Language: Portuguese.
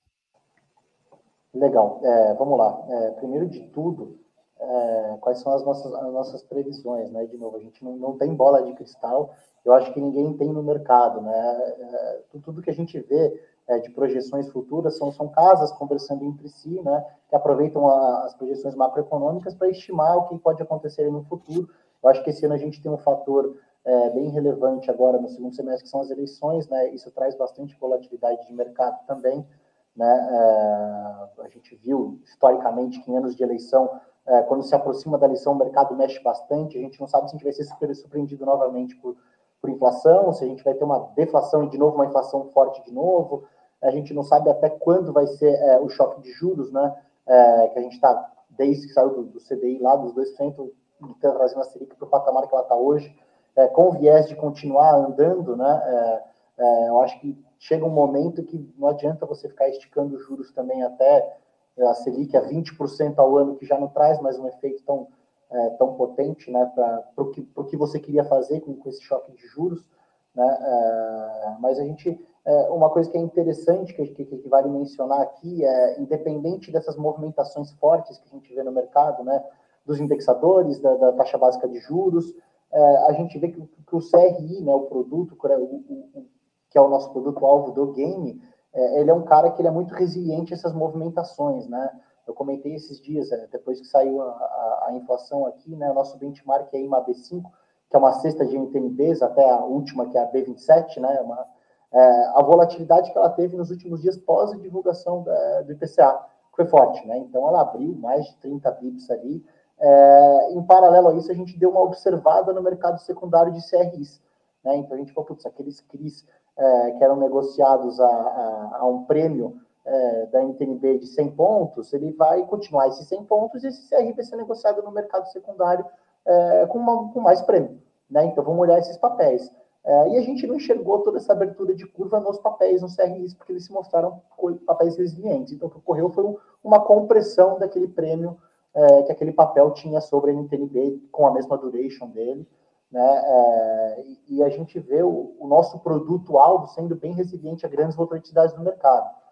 Legal, é, vamos lá. É, primeiro de tudo, é, quais são as nossas, as nossas previsões, né? De novo, a gente não, não tem bola de cristal, eu acho que ninguém tem no mercado, né? É, tudo que a gente vê é, de projeções futuras são, são casas conversando entre si, né? Que aproveitam a, as projeções macroeconômicas para estimar o que pode acontecer no futuro. Eu acho que esse ano a gente tem um fator é, bem relevante agora no segundo semestre, que são as eleições, né? Isso traz bastante volatilidade de mercado também. Né? É, a gente viu historicamente que em anos de eleição, é, quando se aproxima da eleição, o mercado mexe bastante. A gente não sabe se a gente vai ser surpreendido novamente por, por inflação, se a gente vai ter uma deflação e de novo uma inflação forte de novo. A gente não sabe até quando vai ser é, o choque de juros, né? É, que a gente está, desde que saiu do, do, CDI lá, dos 2%, está trazendo a Selic para o patamar que ela está hoje, é, com o viés de continuar andando, né? É, eu acho que chega um momento que não adianta você ficar esticando os juros também até é, a Selic a 20% ao ano, que já não traz mais um efeito tão, é, tão potente né, para o que, que você queria fazer com, com esse choque de juros. Né, é, mas a gente, é, uma coisa que é interessante, que, que, que, vale mencionar aqui, é, independente dessas movimentações fortes que a gente vê no mercado, né, dos indexadores, da, da taxa básica de juros, é, a gente vê que, que, o CRI, né, o produto, o, o, que é o nosso produto-alvo do game, é, ele é um cara que ele é muito resiliente a essas movimentações, né? Eu comentei esses dias, é, depois que saiu a, a, a inflação aqui, né? O nosso benchmark é IMA B5, que é uma cesta de NTNBs, até a última, que é a B27, né? Uma, é, a volatilidade que ela teve nos últimos dias pós a divulgação da, do IPCA foi forte, né? Então ela abriu mais de 30 bips ali. É, em paralelo a isso, a gente deu uma observada no mercado secundário de CRIs. Né? Então a gente falou, putz, aqueles CRIs é, que eram negociados a, a, a um prêmio é, da NTNB de 100 pontos, ele vai continuar esses 100 pontos e esse CRI vai ser negociado no mercado secundário é, com, uma, com, mais prêmio. Né? Então vamos olhar esses papéis. É, e a gente não enxergou toda essa abertura de curva nos papéis, nos CRIs, porque eles se mostraram papéis resilientes. Então, o que ocorreu foi um, uma compressão daquele prêmio é, que aquele papel tinha sobre a NTNB, com a mesma duration dele. Né? É, e a gente vê o, o nosso produto-alvo sendo bem resiliente a grandes volatilidades do mercado.